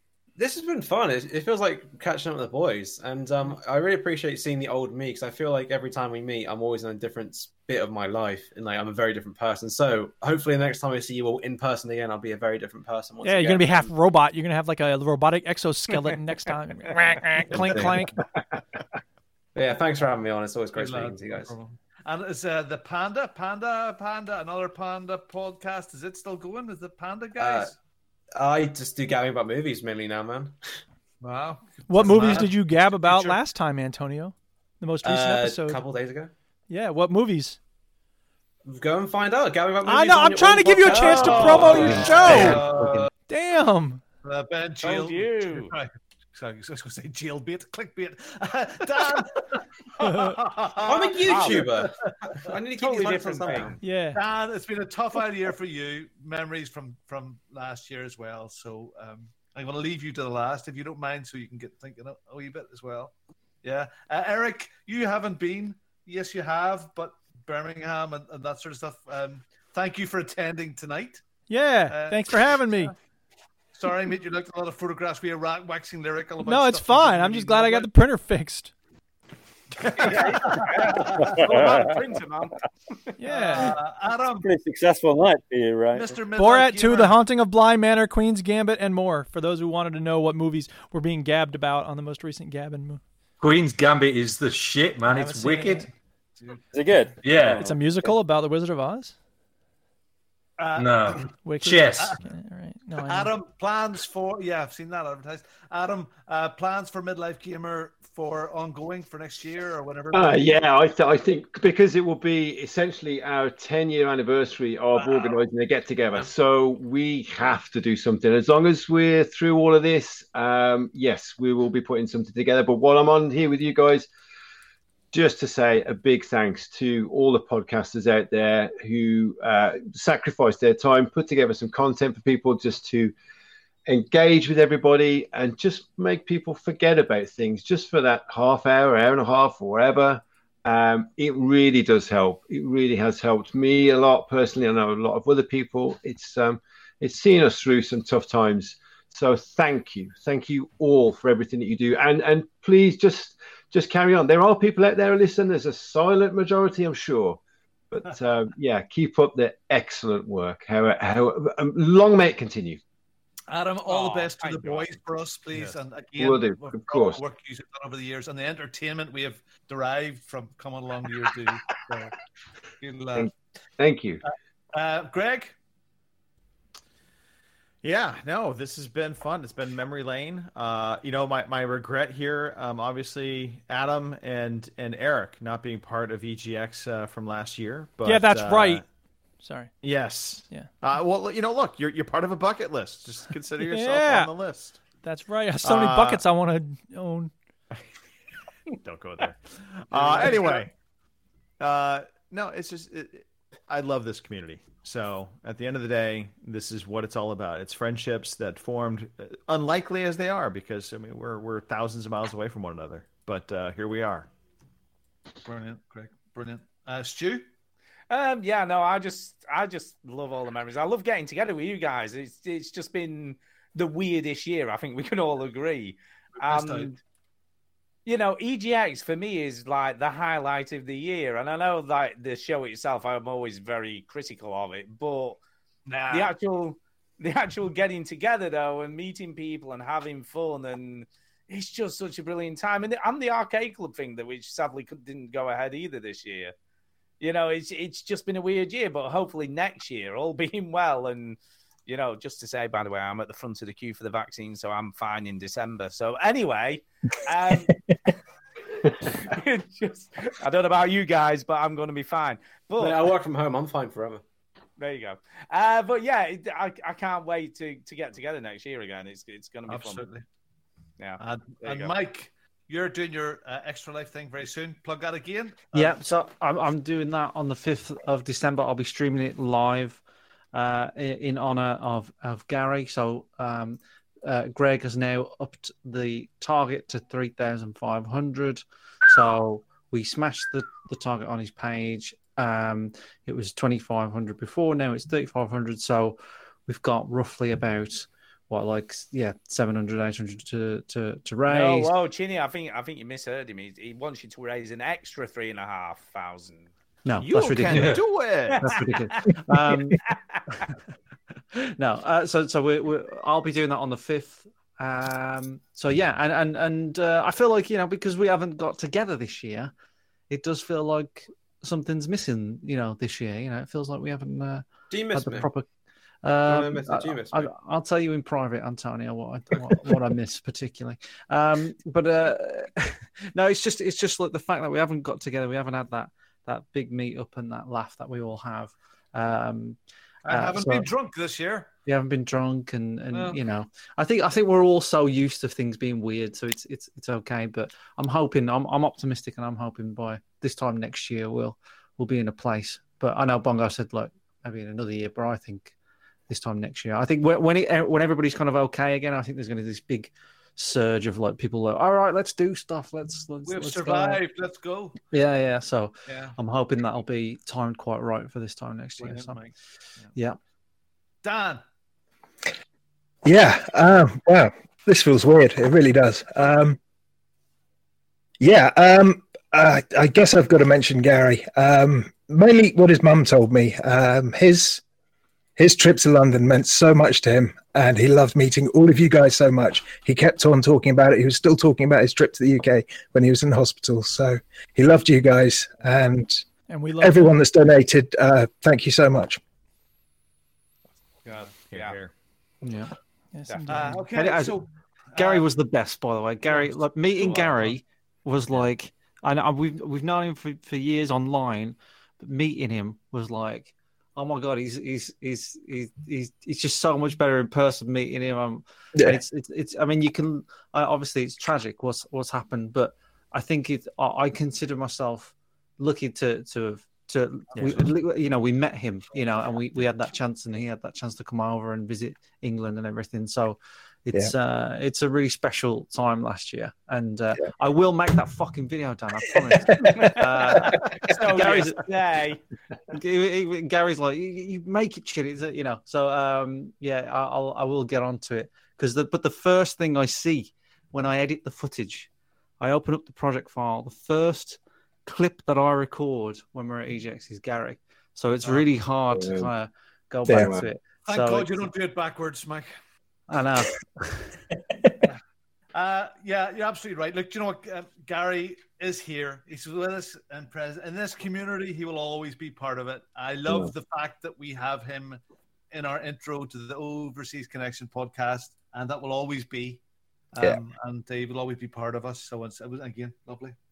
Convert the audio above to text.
This has been fun. It, it feels like catching up with the boys, and um, I really appreciate seeing the old me because I feel like every time we meet, I'm always in a different bit of my life, and like I'm a very different person. So hopefully, the next time I see you all in person again, I'll be a very different person. Once Yeah, you're again. gonna be half robot. You're gonna have like a robotic exoskeleton next time. clank, clank. But yeah, thanks for having me on. It's always great Good lad. speaking to you guys. and it's uh, the Panda, Panda, Panda, another Panda podcast. Is it still going? Is the Panda guys? Uh, I just do gabbing about movies mainly now, man. wow. What Doesn't movies matter. did you gab about last time, Antonio? The most recent Uh, episode. A couple days ago. Yeah, what movies? Go and find out. Gary, about I movies know, on I'm your trying own to give you a chance to podcast. promo your Oh. show. Damn. Uh, Ben jail. you. Sorry, I was going to say jailbait, clickbait. Dan. I'm a YouTuber. I need to keep Totally these lights on different somehow. thing. Yeah. Dan, it's been a tough out year for you. Memories from from last year as well. So um, I'm going to leave you to the last, if you don't mind, so you can get thinking a, a wee bit as well. Yeah. Uh, Eric, you haven't been. Yes, you have, but Birmingham and, and that sort of stuff. Um, thank you for attending tonight. Yeah. Uh, thanks for having me. Sorry, mate, you looked at a lot of photographs. We are ra- waxing lyrical about No, it's stuff you fine. didn't I'm really just glad know I got about. the printer fixed. Yeah. Uh, Adam. Pretty successful night for you, right? Mr. Borat 2, The Haunting of Bly Manor, Queen's Gambit, and more. For those who wanted to know what movies were being gabbed about on the most recent Gabbin movie. Queen's Gambit is the shit, man. Haven't It's seen it wicked. Is it good? Yeah. It's a musical about the Wizard of Oz? Uh, No. Wicked. Chess. Okay, all right. No, I Adam plans for yeah, I've seen that advertised. Adam uh, plans for midlife gamer for ongoing for next year or whatever. Uh, yeah, I, th- I think because it will be essentially our 10 year anniversary of organizing a get together. So we have to do something. As long as we're through all of this, um, yes, we will be putting something together. But while I'm on here with you guys, just to say a big thanks to all the podcasters out there who uh, sacrificed their time, put together some content for people just to engage with everybody and just make people forget about things just for that half hour, hour and a half, or whatever. Um, it really does help. It really has helped me a lot personally. I know a lot of other people. It's um, it's seen us through some tough times. So thank you, thank you all for everything that you do, and and please just just carry on. There are people out there who listen. There's a silent majority, I'm sure, but um, yeah, keep up the excellent work. How how um, long may it continue. Adam, all the best to the boys for us, please. And again, Will do, we've of got course. the work you've done over the years and the entertainment we have derived from coming along to your do. So, good lad. Thank, thank you. Uh, Greg, Yeah, no, this has been fun. It's been memory lane. Uh, you know, my, my regret here, um, obviously Adam and and Eric not being part of EGX uh, from last year. But yeah, that's uh, right. Sorry. Yes. Yeah. Uh, well, you know, look, you're you're part of a bucket list. Just consider yourself Yeah. on the list. That's right. I have so many Uh, buckets I want to own. Don't go there. Uh, anyway, uh, no, it's just it, it- I love this community. So at the end of the day, this is what it's all about. It's friendships that formed, uh, unlikely as they are, because I mean we're we're thousands of miles away from one another, but uh, here we are. brilliant, Greg, brilliant. Uh, Stu, Um, yeah, no, I just, I just love all the memories. I love getting together with you guys. It's, it's just been the weirdest year. I think we can all agree. Best out. And you know, EGX for me is like the highlight of the year. And I know like the show itself, I'm always very critical of it, but the actual, the actual getting together though, and meeting people and having fun, and it's just such a brilliant time. And the, and the arcade club thing that which sadly could- didn't go ahead either this year you know, it's it's just been a weird year, but hopefully next year, all being well, and you know, just to say, by the way, I'm at the front of the queue for the vaccine, so I'm fine in December. So anyway, um, it's just I don't know about you guys, but I'm going to be fine. But Mate, I work from home. I'm fine forever. there you go. Uh, but yeah, it, I, I can't wait to, to get together next year again. It's it's going to be Absolutely. fun. Yeah. and, There you and go. Mike, you're doing your uh, extra life thing very soon. Plug that again. Yeah, so I'm, I'm doing that on the 5th of December. I'll be streaming it live uh, i- in honor of, of Gary. So um, uh, Greg has now upped the target to 3,500. So we smashed the, the target on his page. Um, it was 2,500 before, now it's 3,500. So we've got roughly about what, like, yeah, 700, 800 to, to, to No, raise. whoa, Chinny, I think I think you misheard him. He, he wants you to raise an extra three and a half thousand. No, that's ridiculous. That's ridiculous. Um, no, uh, so so we we I'll be doing that on the fifth. Um, so yeah, and and and uh, I feel like you know because we haven't got together this year, it does feel like something's missing. You know, this year, you know, it feels like we haven't uh, Do you had miss the me? proper. wanna Um, message you, Miss I, May? will tell you in private, Antonio, what I, what, what I miss particularly. Um, but uh, no, it's just it's just like the fact that we haven't got together, we haven't had that that big meet up and that laugh that we all have. Um, I uh, haven't so- been drunk this year. you haven't been drunk and and No. you know i think i think we're all so used to things being weird so it's it's it's okay but i'm hoping i'm, I'm optimistic and i'm hoping by this time next year we'll we'll be in a place but i know bongo said like maybe in another year but i think this time next year i think when when, it, when everybody's kind of okay again i think there's going to be this big surge of like people like all right let's do stuff let's let's, We've let's go out." survived. Let's go. yeah yeah so Yeah. i'm hoping that'll be timed quite right for this time next year Brilliant, so Mike. yeah Dan, Yeah. Um, wow. This feels weird. It really does. Um, yeah. Um, I, I guess I've got to mention Gary. Um, mainly what his mum told me. Um, his his trip to London meant so much to him, and he loved meeting all of you guys so much. He kept on talking about it. He was still talking about his trip to the UK when he was in hospital. So he loved you guys and And we love everyone that's donated. Uh, thank you so much. God, yeah. yeah Yes, Yeah. indeed. Uh, okay, And I- so- Gary was the best, by the way. Gary, like meeting Gary was like, and I- we've we've known him for, for years online, but meeting him was like, oh my god, he's he's he's he's he's, he's just so much better in person. Meeting him, um, Yeah. it's, it's it's. I mean, you can uh, obviously it's tragic what's what's happened, but I think it. I, I consider myself lucky to to have to we, li- you know we met him you know and we we had that chance and he had that chance to come over and visit england and everything so it's Yeah. uh it's a really special time last year and uh, i will make that fucking video dan i promise uh, So Gary's- yesterday. he- he- gary's like you, you make it shit it's a-" you know so um yeah I- i'll i will get on to it because the but the first thing i see when i edit the footage i open up the project file the first clip that I record when we're at EJX is Gary. So it's really hard to Oh, Yeah. kind of go Yeah. back to it. thank so God you it's- don't do it backwards, Mike. I know. Uh, yeah, you're absolutely right. Look, do you know what? Uh, Gary is here. He's with us and present in this community. He will always be part of it. I love Yeah. the fact that we have him in our intro to the Overseas Connection podcast, and that will always be. Um, Yeah. And he will always be part of us. So it's, it was again lovely.